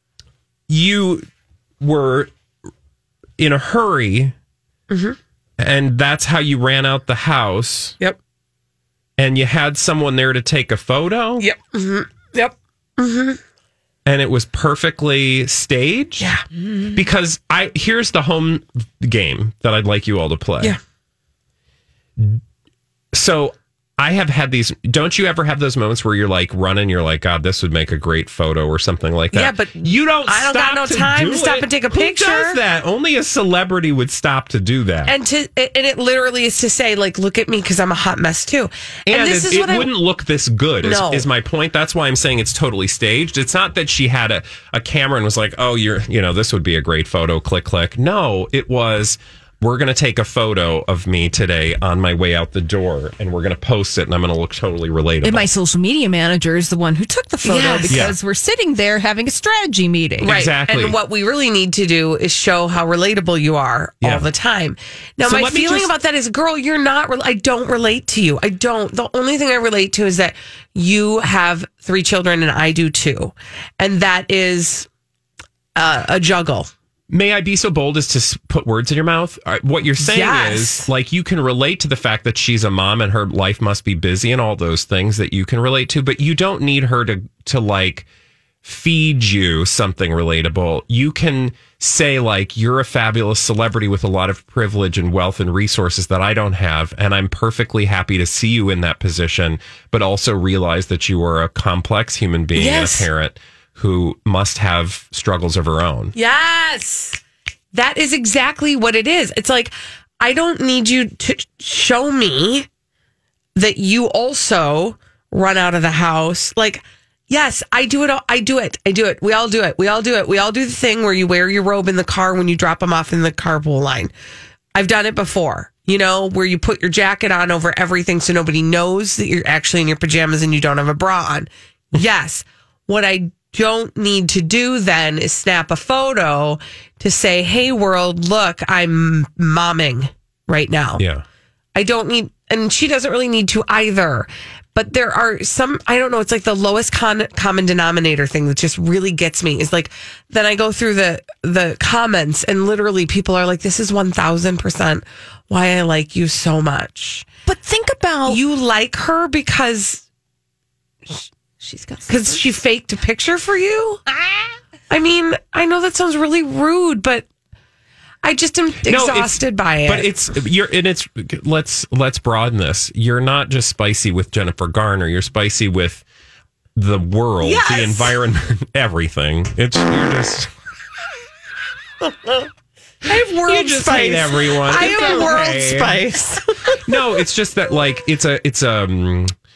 you were in a hurry Mm-hmm. and that's how you ran out the house. Yep. And you had someone there to take a photo. Yep. Mhm. Yep. Mhm. And it was perfectly staged. Yeah. Because I here's the home game that I'd like you all to play. Yeah. So I have had these. Don't you ever have those moments where you're like running, you're like, God, this would make a great photo or something like that? Yeah, but you don't. I don't got stop no to time do to stop it. and take a Who picture. does that? Only a celebrity would stop to do that. and to and it literally is to say like look at me because i'm a hot mess too and, And this it, is it what wouldn't i look this good, is, No. is my point. That's why I'm saying it's totally staged. It's not that she had a, a camera and was like, oh, you're, you know, this would be a great photo, click, click. No, it was, we're going to take a photo of me today on my way out the door and we're going to post it and I'm going to look totally relatable. And my social media manager is the one who took the photo Yes. because we're sitting there having a strategy meeting. right Exactly. and what we really need to do is show how relatable you are Yeah. all the time now So my let me feeling just- about that is girl you're not rel i don't relate to you i don't the only thing i relate to is that you have three children and i do too and that is uh, a juggle May I be so bold as to s- put words in your mouth? All right, What you're saying Yes. is like you can relate to the fact that she's a mom and her life must be busy and all those things that you can relate to, but you don't need her to to like feed you something relatable. You can say like you're a fabulous celebrity with a lot of privilege and wealth and resources that I don't have and I'm perfectly happy to see you in that position, but also realize that you are a complex human being Yes. and a parent who must have struggles of her own. Yes. That is exactly what it is. It's like, I don't need you to show me that you also run out of the house. Like, yes, I do it. All, I do it. I do it. We all do it. We all do it. We all do the thing where you wear your robe in the car when you drop them off in the carpool line. I've done it before, you know, where you put your jacket on over everything so nobody knows that you're actually in your pajamas and you don't have a bra on. Yes. What I don't need to do then is snap a photo to say, hey, world, look, I'm momming right now. Yeah. I don't need, and she doesn't really need to either. But there are some, I don't know, it's like the lowest con- common denominator thing that just really gets me is like, then I go through the, the comments and literally people are like, this is 1000% why I like you so much. But think about you like her because she's got, because she faked a picture for you. I mean, I know that sounds really rude, but I just am No, it's- exhausted by it. But it's you're and it's let's let's broaden this. You're not just spicy with Jennifer Garner. You're spicy with the world, Yes! the environment, everything. It's you're just I have world You just spice. hate everyone. I It's have okay. world spice. no, it's just that like it's a it's a um,